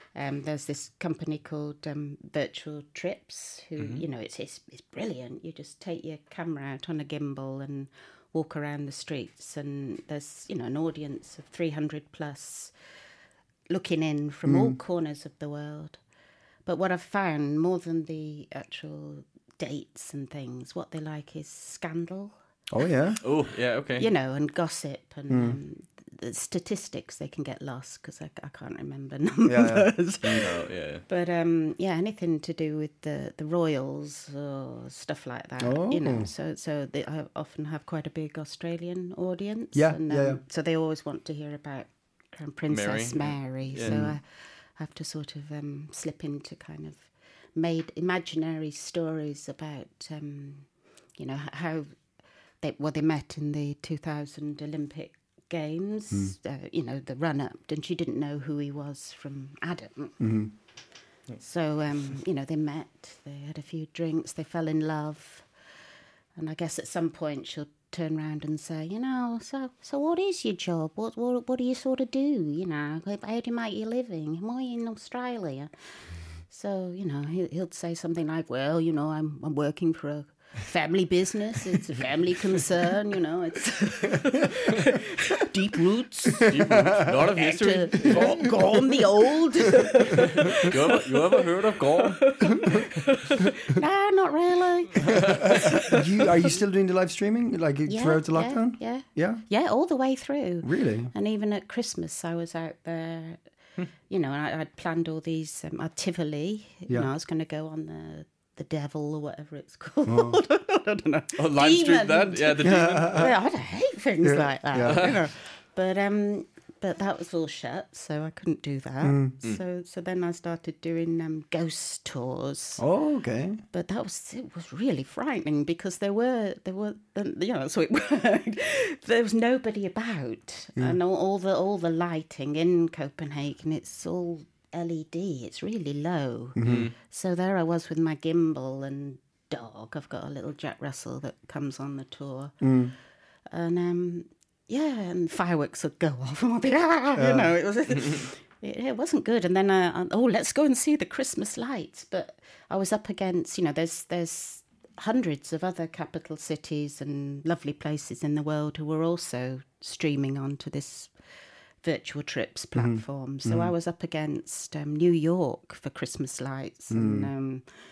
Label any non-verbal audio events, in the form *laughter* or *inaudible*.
um, there's this company called um, Virtual Trips, who, you know, it's, it's, it's brilliant. You just take your camera out on a gimbal and walk around the streets, and there's, you know, an audience of 300 plus looking in from all corners of the world. But what I've found, more than the actual dates and things, what they like is scandal Oh yeah, oh, yeah, Hmm. okay. you know, and gossip and um, the statistics. They can get lost because I, I can't remember *laughs* numbers. Oh, yeah. But um, yeah, anything to do with the, the royals or stuff like that, Oh. you know. So so they I often have quite a big Australian audience. Yeah, and, um, yeah, yeah. So they always want to hear about Crown Princess Mary. So I have to sort of um, slip into kind of made imaginary stories about um, you know h- how they well they met in the 2000 Olympic Games. Hmm. Uh, you know the run up, and she didn't know who he was from Adam. So, um, you know, they met, they had a few drinks, they fell in love. And I guess at some point she'll turn round and say, you know, so so what is your job? What what, what do you sort of do? You know, how do you make your living? Why are you in Australia? So, you know, he, he'll say something like, well, you know, I'm, I'm working for a family business. It's a family concern, you know, it's *laughs* deep roots. Deep roots, lot of *laughs* history. To Gorm, Gorm the old. *laughs* You ever, you ever heard of Gorm? no, not really. you, are you still doing the live streaming like throughout the lockdown? Yeah, yeah. yeah, all the way through. Really? And even at Christmas, I was out there. Hmm. you know, and I, I'd planned all these um, at Tivoli. You know, I was going to go on the the devil or whatever it's *laughs* Oh. called. I don't know. Oh, live stream that? Demon. Yeah, the demon. Well, I'd hate things like that. *laughs* you know. But um, but that was all shut, so I couldn't do that. Hmm. So so then I started doing um, ghost tours Oh, okay. but that was it was really frightening because there were there were um, you know so it *laughs* worked there was nobody about and all, all the all the lighting in copenhagen it's all led it's really low so there i was with my gimbal and dog i've got a little jack russell that comes on the tour and um yeah and fireworks would go *laughs* off and i'd be ah, you know it was It, it wasn't good. And then, uh, I- oh, let's go and see the Christmas lights. But I was up against, you know, there's there's hundreds of other capital cities and lovely places in the world who were also streaming onto this virtual trips Mm-hmm. platform. So I was up against um, New York for Christmas lights and. Um,